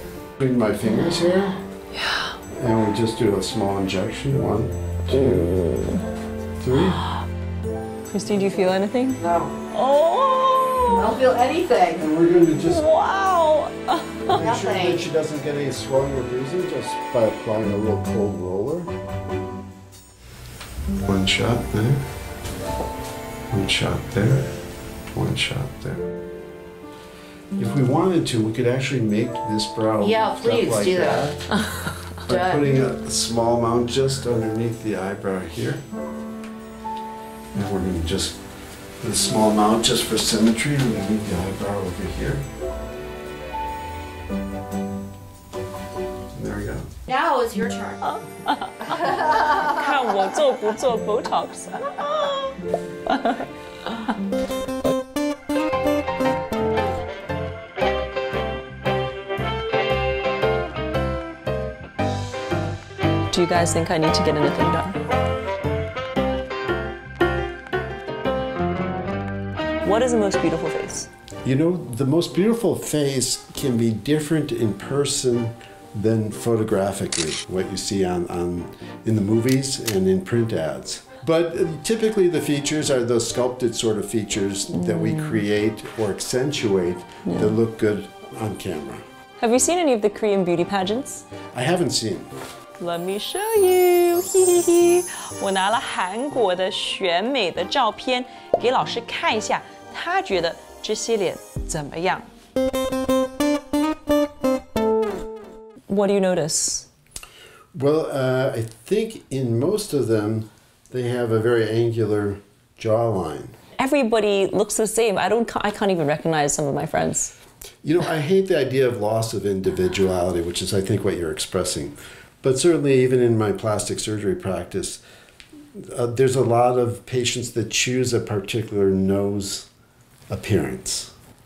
Between my fingers here. Yeah. And we just do a small injection. One, two, three. Christine, do you feel anything? No. Oh! I don't feel anything. And we're going to just wow. make sure that she doesn't get any swelling or bruising just by applying a little cold roller. One shot there. One shot there. One shot there. If we wanted to, we could actually make this brow. Yeah, please like do that. that. by putting a small amount just underneath the eyebrow here. And we're going to just put a small amount just for symmetry underneath the eyebrow over here. There we go. Now it's your turn. 看我做不做 Botox。Do you guys think I need to get anything done? What is the most beautiful face? You know, the most beautiful face can be different in person than photographically, what you see on, on in the movies and in print ads. But uh, typically the features are those sculpted sort of features that we create or accentuate that look good on camera. Have you seen any of the Korean beauty pageants? I haven't seen. Let me show you. you，嘿嘿嘿，我拿了韩国的选美的照片给老师看一下，他觉得这些脸怎么样？What do you notice? Well, uh, I think in most of them, they have a very angular jawline. Everybody looks the same. I don't. I can't even recognize some of my friends. You know, I hate the idea of loss of individuality, which is, I think, what you're expressing. But certainly, even in my plastic surgery practice, uh, there's a lot of patients that choose a particular nose appearance.